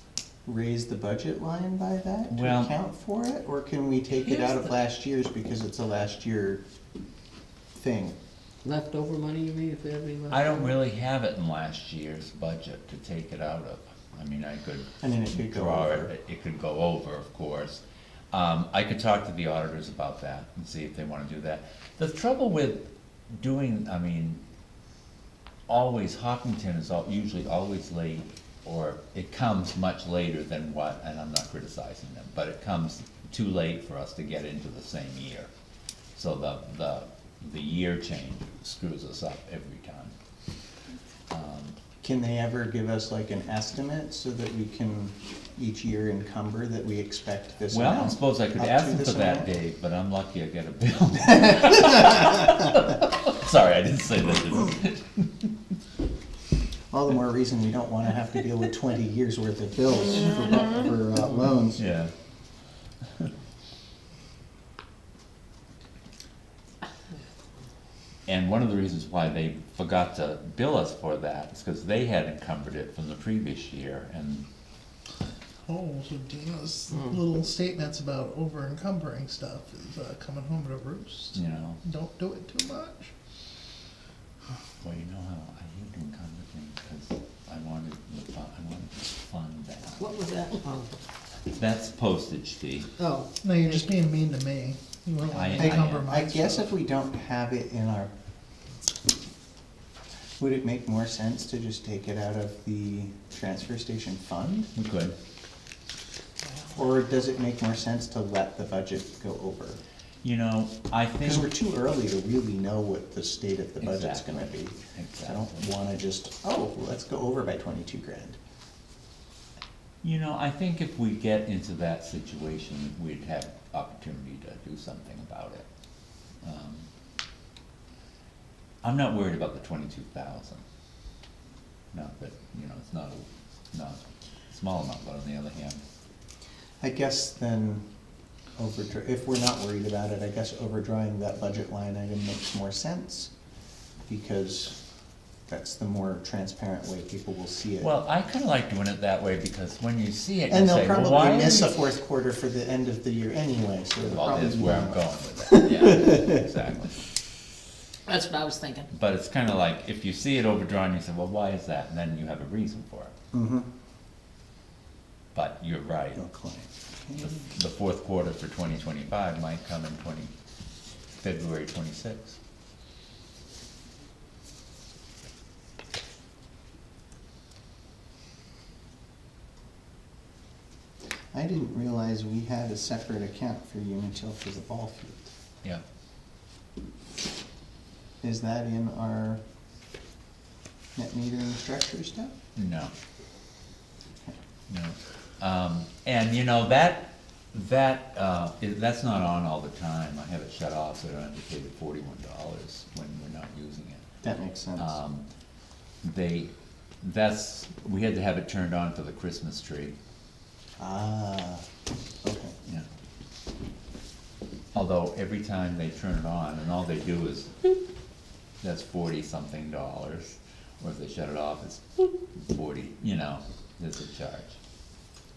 raise the budget line by that to Well- account for it? Or can we take it Here's out of the- last year's because it's a last year thing? Leftover money, you mean, if they have any left? I don't really have it in last year's budget to take it out of. I mean, I could I mean, it could go draw over. it, it could go over, of course. Um, I could talk to the auditors about that and see if they wanna do that. The trouble with doing, I mean, always, Hopkinton is al- usually always late, or it comes much later than what, and I'm not criticizing them, but it comes too late for us to get into the same year. So the, the, the year change screws us up every time. Can they ever give us like an estimate so that we can each year encumber that we expect this amount? Well, I suppose I could up to ask them this for that, amount? Dave, but I'm lucky I get a bill. Sorry, I didn't say that, did I? All the more reason we don't wanna have to deal with twenty years worth of bills for, for uh, loans. Yeah. And one of the reasons why they forgot to bill us for that is because they had encumbered it from the previous year, and Oh, so Dana's little statements about over encumbering stuff is uh, coming home to roost. you know, Don't do it too much. well, you know how I hate encumbered things because I wanted the fun, I wanted to fund that. What was that? Oh, That's postage fee. Oh, No, you're just being mean to me. You won't I- I let am. me encumber I my guess stuff. if we don't have it in our, would it make more sense to just take it out of the transfer station fund? We could. Or does it make more sense to let the budget go over? You know, I think. Because we're too early to really know what the state of the budget's gonna be. I don't Exactly. wanna just, oh, let's go over by twenty-two grand. You know, I think if we get into that situation, we'd have opportunity to do something about it. Um, I'm not worried about the twenty-two thousand. Not that, you know, it's not, a- not a small amount, but on the other hand, I guess then, overdraw, if we're not worried about it, I guess overdrawing that budget line item makes more sense, because that's the more transparent way people will see it. well, I kinda like doing it that way, because when you see it, you And they'll say, well, why? probably miss did a we-" fourth quarter for the end of the year anyway, so. they'll Well, that's probably where I'm know. going with it, yeah, exactly. that's what I was thinking. But it's kinda like, if you see it overdrawn, you say, well, why is that? And then you have a reason for it. Mhm. But you're right, No claim. the- the fourth quarter for twenty twenty-five might come in twenty, February twenty-sixth. I didn't realize we had a separate account for Unitil for the ball field. Yeah, Is that in our net metering structure stuff? no. No. Um, and you know, that, that, uh, i- that's not on all the time. I have it shut off, so I don't have to pay the forty-one dollars when we're not using it. That makes sense. Um, they, that's, we had to have it turned on for the Christmas tree. Ah, okay. Yeah. Although every time they turn it on, and all they do is, that's forty-something dollars, or if they shut it off, it's forty, you know, there's a charge.